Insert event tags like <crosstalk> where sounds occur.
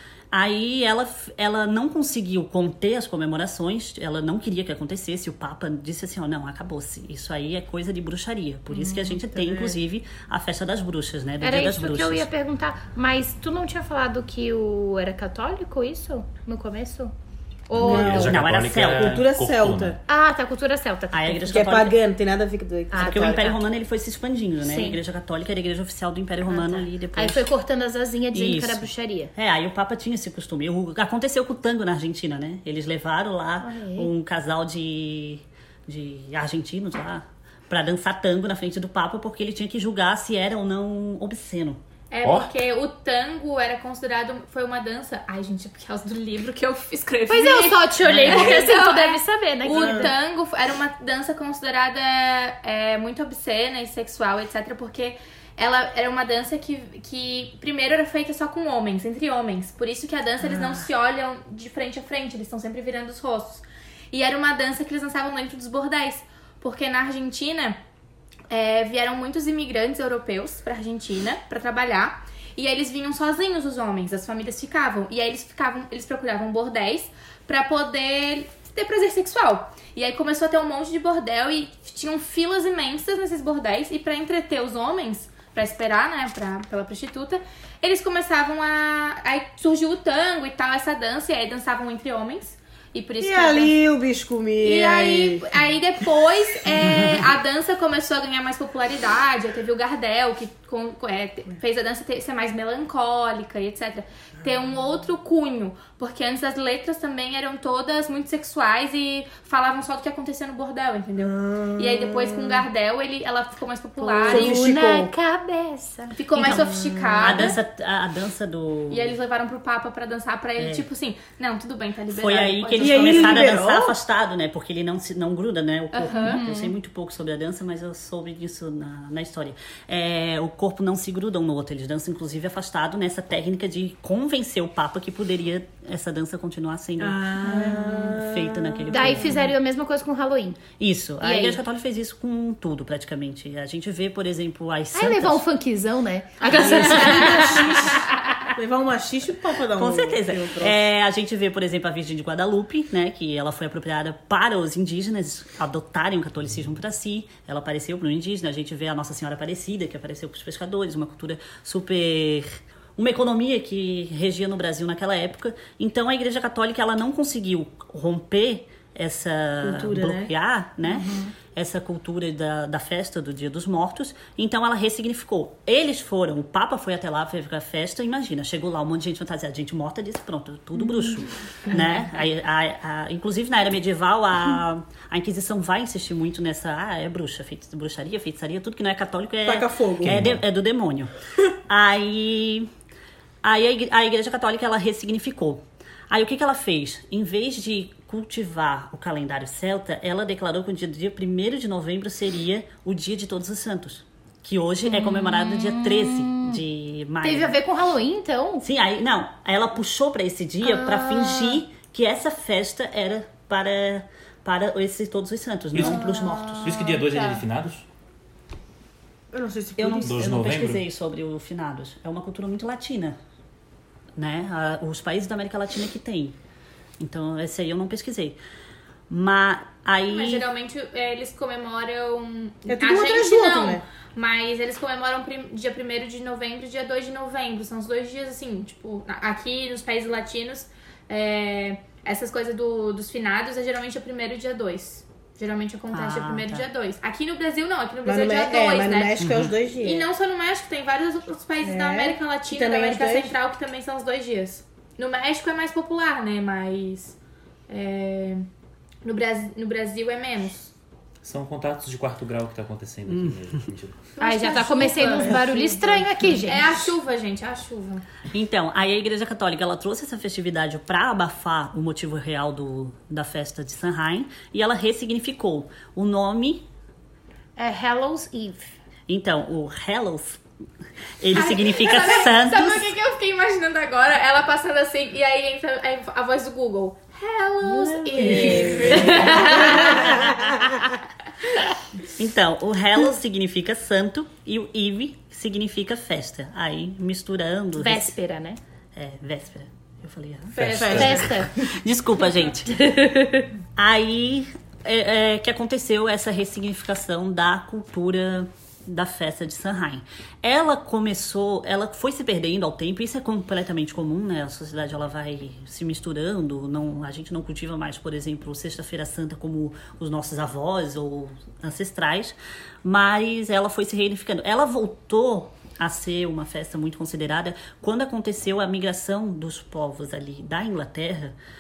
Aí ela, f- ela não conseguiu conter as comemorações, ela não queria que acontecesse. O Papa disse assim: ó, não, acabou-se. Isso aí é coisa de bruxaria. Por isso que a gente tem, inclusive, a festa das bruxas, né? Do Hum, tá Era Dia das isso Bruxas. que eu ia perguntar. Mas tu não tinha falado que o era católico isso? No começo? Ou... A igreja Não, era católica celta. é Cultura corcunda. celta. Ah, tá, cultura celta. Aí a igreja Que é católica. pagana, tem nada a ver com doido. Ah, Porque o tá, Império tá. Romano ele foi se expandindo, né? Sim. A igreja católica era a igreja oficial do Império Ah, tá. Romano ali depois. Aí foi cortando as asinhas dizendo Isso. que era bruxaria. É, aí o Papa tinha esse costume. O- aconteceu com o tango na Argentina, né? Eles levaram lá Ah, é? um casal de, de argentinos lá pra dançar tango na frente do Papa, porque ele tinha que julgar se era ou não obsceno. É Ó. porque o tango era considerado. Foi uma dança. Ai, gente, é por causa do livro que eu escrevi. é, Pois é, eu só te olhei porque assim tu deve saber, né? É. O querida? tango era uma dança considerada é, muito obscena e sexual, etc. Porque ela era uma dança que, que primeiro era feita só com homens, entre homens. Por isso que a dança eles Ah. não se olham de frente a frente, eles estão sempre virando os rostos. E era uma dança que eles dançavam dentro dos bordéis. Porque na Argentina é, vieram muitos imigrantes europeus pra Argentina pra trabalhar. E aí eles vinham sozinhos, os homens, as famílias ficavam. E aí eles ficavam, eles procuravam bordéis pra poder ter prazer sexual. E aí começou a ter um monte de bordel e tinham filas imensas nesses bordéis. E pra entreter os homens, pra esperar, né, pra, pela prostituta, eles começavam a. Aí surgiu o tango e tal, essa dança, e aí dançavam entre homens. E por isso E que a dança- ali o bicho comia. e aí, aí depois é, a dança começou a ganhar mais popularidade. Aí Teve o Gardel, que com- com- é, te- fez a dança ter- ser mais melancólica e etc. Ter um outro cunho. Porque antes as letras também eram todas muito sexuais e falavam só do que acontecia no bordel, entendeu? E aí depois com o Gardel ele, ela ficou mais popular e Sofisticou. um na cabeça. ficou mais Então, Ah, A né? sofisticada. dança, a, a dança do. E aí eles levaram pro Papa pra dançar pra ele, tipo assim, não, tudo bem, tá liberado. É. Foi aí que pode eles E aí ele começaram a liberou? dançar afastado, né? Porque ele não, se, não gruda, né? O corpo. Aham. Eu sei muito pouco sobre a dança, mas eu soube disso na, na história. É, o corpo não se gruda um no outro. Eles dançam, inclusive, afastado nessa técnica de convencer o Papa que poderia essa dança continuar sendo feita naquele Daí período. fizeram a mesma coisa com o Halloween. Isso. E A aí? Igreja Católica fez isso com tudo, praticamente. A gente vê, por exemplo, as Aí santas... levar um funkzão, né? Levar uma xixi pra dar um. Com certeza. um troço. É, a gente vê, por exemplo, a Virgem de Guadalupe, né? Que ela foi apropriada para os indígenas adotarem o catolicismo para si. Ela apareceu para o indígena. A gente vê a Nossa Senhora Aparecida, que apareceu para os pescadores, uma cultura super. Uma economia que regia no Brasil naquela época. Então a Igreja Católica ela não conseguiu romper essa Cultura, né? Uhum. criar, né? Essa cultura da, da festa do Dia dos Mortos. Então ela ressignificou. Eles foram, o Papa foi até lá, fez a festa. Imagina, chegou lá um monte de gente fantasiada, gente morta, disse pronto, Uhum. tudo bruxo, né? Aí, a- a- inclusive na era medieval a, a Inquisição vai insistir muito nessa, ah, é bruxa, feiti- bruxaria, feitiçaria, tudo que não é católico é Taca fogo. é, de- é <laughs> do demônio. Aí, aí a, igre- a Igreja Católica ela ressignificou. Aí o que, que ela fez? Em vez de cultivar o calendário celta, ela declarou que o dia, dia 1 de novembro seria o dia de todos os santos. Que hoje é comemorado no dia 13 de maio. Hum. Teve a ver com o Halloween, então? Sim, aí não. Ela puxou pra esse dia pra Ah. fingir que essa festa era para para esses todos os santos, não para os mortos. Por isso que dia 2 é dia de finados? Eu não sei se Eu não, por isso. eu de não novembro? pesquisei sobre o finados. É uma cultura muito latina, né? A- os países da América Latina que tem. Então, esse aí eu não pesquisei. Mas aí... Mas geralmente é, eles comemoram. É tudo um a atrás gente do outro, não. né? Mas eles comemoram prim- dia 1 de novembro e dia 2 de novembro. São os dois dias assim, tipo, na- aqui nos países latinos, é, essas coisas do- dos finados é geralmente o primeiro e dia 2. Geralmente acontece Ah, o primeiro e tá. dia 2. Aqui no Brasil não, aqui no Mas Brasil no, é Me- dia é, 2, mas no né? México é os dois dias. E não só no México, tem vários outros países É, da América que Latina, da também é América os dois. Central, que também são os dois dias. No México é mais popular, né? Mas é, no, Bras- no Brasil é menos. São contatos de quarto grau que tá acontecendo aqui mesmo. Mentira. Ai, já tá começando uns barulhos estranhos aqui, gente. É a chuva, gente, é a chuva. Então, aí a Igreja Católica ela trouxe essa festividade para abafar o motivo real do, da festa de Samhain e ela ressignificou o nome. É Hallows Eve. Então, o Hallows ele Ai, significa sabe- Sabe o santos. que é que eu fiquei imaginando agora? Ela passando assim, e aí entra a- a voz do Google. Hello's Eve. Então, o Hallows significa santo e o Eve significa festa. Aí misturando Véspera, né? É, véspera. Eu falei, ah, Festa. Festa. <laughs> Desculpa, gente. <laughs> Aí, é, é, que aconteceu essa ressignificação da cultura da festa de Sanheim. Ela começou, ela foi se perdendo ao tempo, isso é completamente comum, né? A sociedade ela vai se misturando, não, a gente não cultiva mais, por exemplo, sexta-feira santa como os nossos avós ou ancestrais, mas ela foi se reunificando. Ela voltou a ser uma festa muito considerada quando aconteceu a migração dos povos ali da Inglaterra